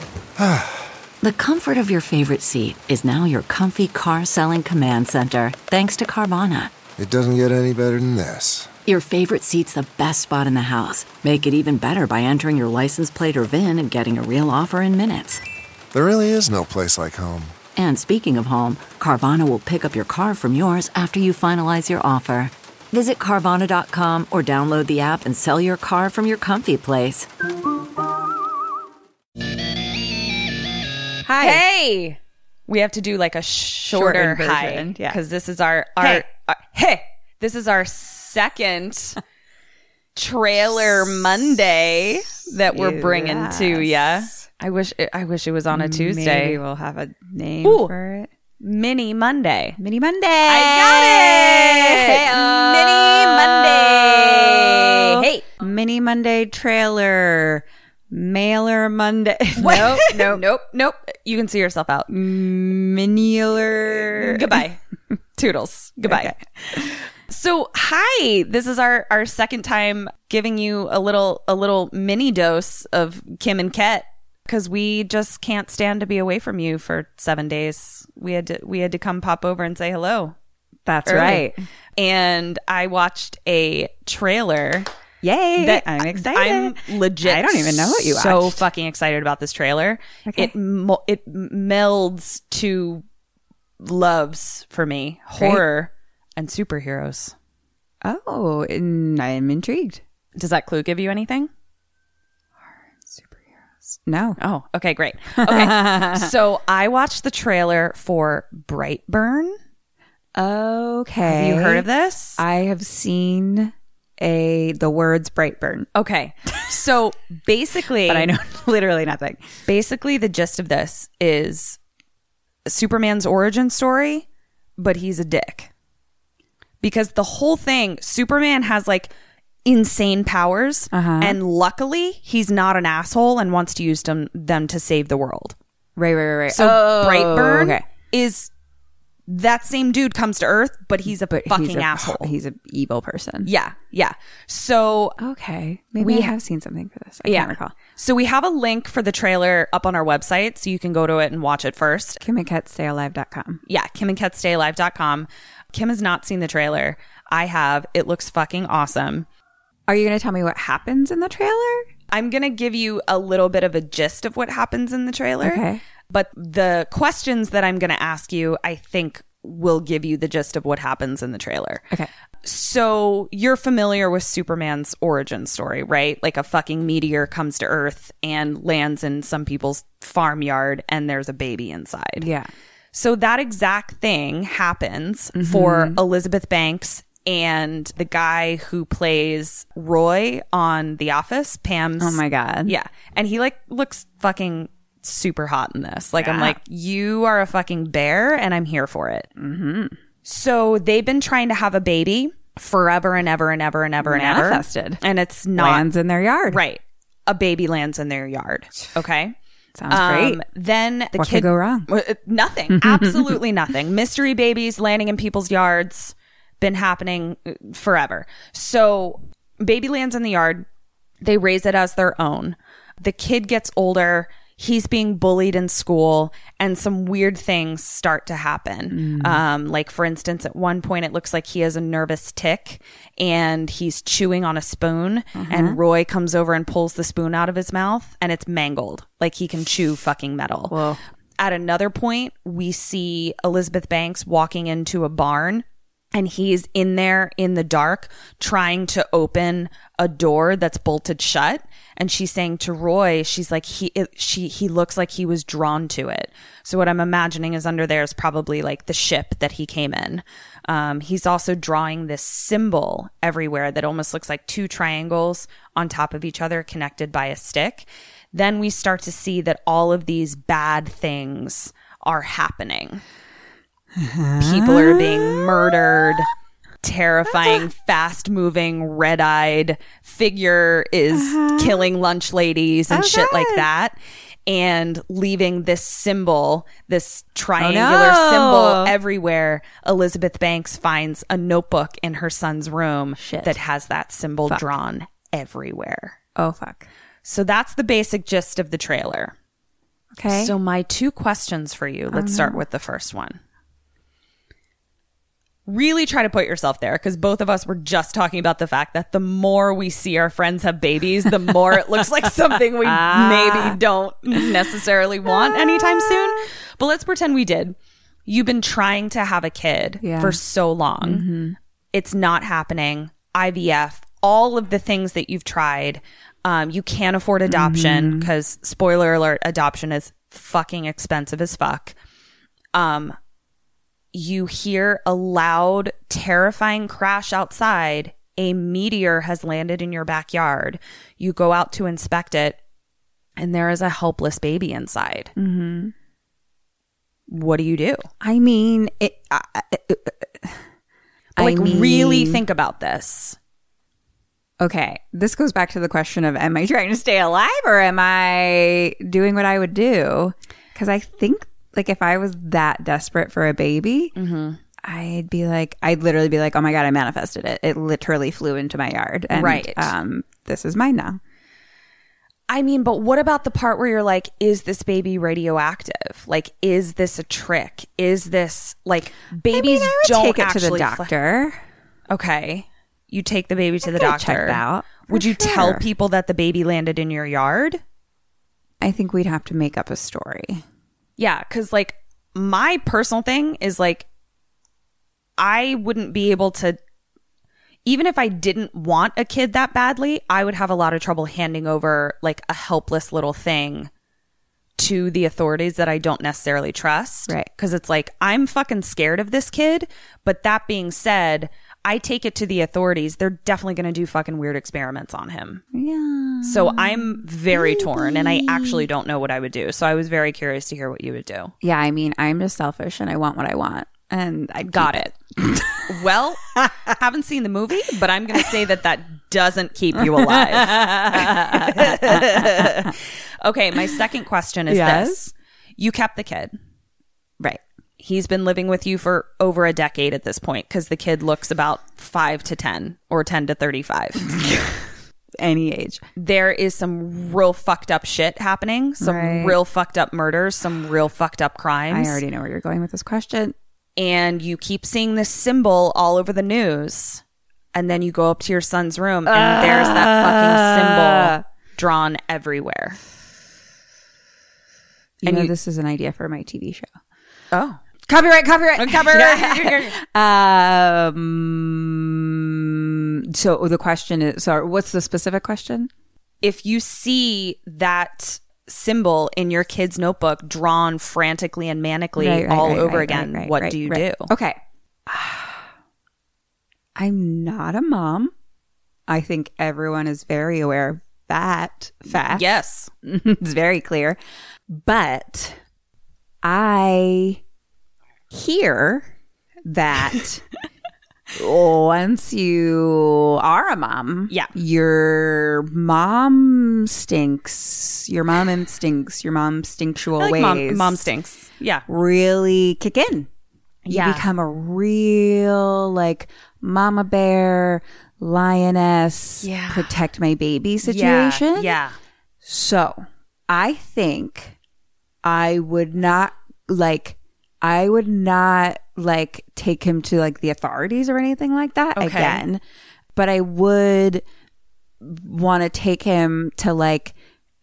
The comfort of your favorite seat is now your comfy car selling command center, thanks to Carvana. It doesn't get any better than this. Your favorite seat's the best spot in the house. Make it even better by entering your license plate or VIN and getting a real offer in minutes. There really is no place like home. And speaking of home, Carvana will pick up your car from yours after you finalize your offer. Visit Carvana.com or download the app and sell your car from your comfy place. Hi. Hey. We have to do like a shorter Shortened hi version, yeah. because this is our our Hey. our- hey. This is our second trailer Monday that we're bringing to ya. Yes. I wish it, I wish it was on a Maybe Tuesday. we'll have a name Ooh. for it. Mini Monday. Mini Monday. I got it. Mini Monday. uh, Hey. Mini Monday trailer. Mailer Monday. Nope, nope, nope, nope. You can see yourself out. Minialer. Goodbye. Toodles. Goodbye. So, hi. This is our our second time giving you a little a little mini dose of Kim and Ket cuz we just can't stand to be away from you for 7 days. We had to we had to come pop over and say hello. That's early. right. And I watched a trailer Yay. that I'm I'm excited. legit. I don't even know what you so watched. fucking excited about this trailer. It mo- it melds two loves for me: Great. horror and superheroes. oh, and I'm intrigued. Does that clue give you anything? No. Oh, okay, great. Okay, so I watched the trailer for Brightburn. Okay. Have you heard of this? I have seen a the words Brightburn, okay, so basically, but I know literally nothing. basically the gist of this is Superman's origin story, but he's a dick. Because the whole thing, Superman has like insane powers, Uh-huh. and luckily he's not an asshole and wants to use them, them to save the world. Right, right, right, right. So Brightburn Oh, okay. is that same dude comes to Earth, but he's a fucking he's a, asshole. He's an evil person. yeah, yeah. So Okay. Maybe We we ha- have seen something for this. I can't recall. So we have a link for the trailer up on our website, so you can go to it and watch it first. KimandKatStayAlive.com. yeah, Kim and Kat stay alive.com. Kim has not seen the trailer. I have. It looks fucking awesome. Are you going to tell me what happens in the trailer? I'm going to give you a little bit of a gist of what happens in the trailer. Okay. But the questions that I'm going to ask you, I think, will give you the gist of what happens in the trailer. Okay. So you're familiar with Superman's origin story, right? Like a fucking meteor comes to Earth and lands in some people's farmyard and there's a baby inside. Yeah. So that exact thing happens Mm-hmm. for Elizabeth Banks and the guy who plays Roy on The Office, Pam's. Oh my God. Yeah. And he like looks fucking super hot in this. Like I'm like, you are a fucking bear and I'm here for it. Mm-hmm. So they've been trying to have a baby forever and ever and ever and ever and ever. Manifested. And it's not Lands in their yard. right. A baby lands in their yard. Okay. Um, Sounds great. Then the What could kid go wrong? Well, uh, Nothing. Absolutely nothing. Mystery babies landing in people's yards been happening uh, forever. So baby lands in the yard. They raise it as their own. The kid gets older. He's being bullied in school, and some weird things start to happen. Um, like, for instance, at one point, it looks like he has a nervous tick and he's chewing on a spoon, and Roy comes over and pulls the spoon out of his mouth, and it's mangled. Like, he can chew fucking metal. At another point, we see Elizabeth Banks walking into a barn and he's in there in the dark trying to open a door that's bolted shut and she's saying to Roy she's like he it, she he looks like he was drawn to it so what i'm imagining is under there is probably like the ship that he came in um, he's also drawing this symbol everywhere that almost looks like two triangles on top of each other connected by a stick then we start to see that all of these bad things are happening people are being murdered terrifying fast moving red eyed figure is killing lunch ladies and shit like that and leaving this symbol this triangular no. symbol everywhere elizabeth banks finds a notebook in her son's room that has that symbol drawn everywhere Oh fuck. so that's the basic gist of the trailer Okay. Uh-huh. so, my two questions for you. Let's start with the first one. Really try to put yourself there because both of us were just talking about the fact that the more we see our friends have babies, the more it looks like something we maybe don't necessarily want anytime soon. But let's pretend we did. You've been trying to have a kid Yeah. Mm-hmm. for so long, it's not happening. IVF, all of the things that you've tried. Um, you can't afford Mm-hmm. adoption because, spoiler alert, adoption is fucking expensive as fuck. Um, you hear a loud, terrifying crash outside. A meteor has landed in your backyard. You go out to inspect it, and there is a helpless baby inside. Mm-hmm. What do you do? I mean, it, I, I Like, really mean- think about this. okay. This goes back to the question of am I trying to stay alive or am I doing what I would do? Because I think like if I was that desperate for a baby, Mm-hmm. I'd be like, I'd literally be like, oh my god, I manifested it. It literally flew into my yard, and Right. um, this is mine now. I mean, but what about the part where you're like, is this baby radioactive? Like, is this a trick? Is this like babies I mean, I would don't take it to the actually fl- doctor. okay, you take the baby to the get it doctor. checked out, Would for you tell sure. people that the baby landed in your yard? I think we'd have to make up a story. Yeah, because like my personal thing is like, I wouldn't be able to. Even if I didn't want a kid that badly, I would have a lot of trouble handing over like a helpless little thing to the authorities that I don't necessarily trust. Right. Because it's like, I'm fucking scared of this kid. But that being said, I take it to the authorities. They're definitely going to do fucking weird experiments on him. Yeah. So I'm very torn and I actually don't know what I would do. So I was very curious to hear what you would do. Yeah, I mean, I'm just selfish and I want what I want. And I Got it. well, haven't seen the movie, but I'm going to say that that doesn't keep you alive. okay, my second question is this. You kept the kid. Right. He's been living with you for over a decade at this point because the kid looks about 5 to 10 or 10 to 35. Any age. there is some real fucked up shit happening, some Right. real fucked up murders, some real fucked up crimes. I already know where you're going with this question. and you keep seeing this symbol all over the news. And then you go up to your son's room and Ah. there's that fucking symbol drawn everywhere. You And know, you- this is an idea for my TV show. Oh. Copyright, copyright, Copyright. um, so the question is, sorry, what's the specific question? If you see that symbol in your kid's notebook drawn frantically and manically all over right, again, right, right, what right, do you right. do? Okay. I'm not a mom. I think everyone is very aware of that fact. Yes. it's very clear. But I hear that once you are a mom, Yeah. your mom stinks. Your mom instincts. Your mom stinctual Like ways. mom, mom stinks. Yeah. really kick in. You Yeah. become a real like mama bear, lioness, Yeah. protect my baby situation. Yeah. yeah. So I think I would not like I would not like take him to like the authorities or anything like that Okay. again. But I would want to take him to like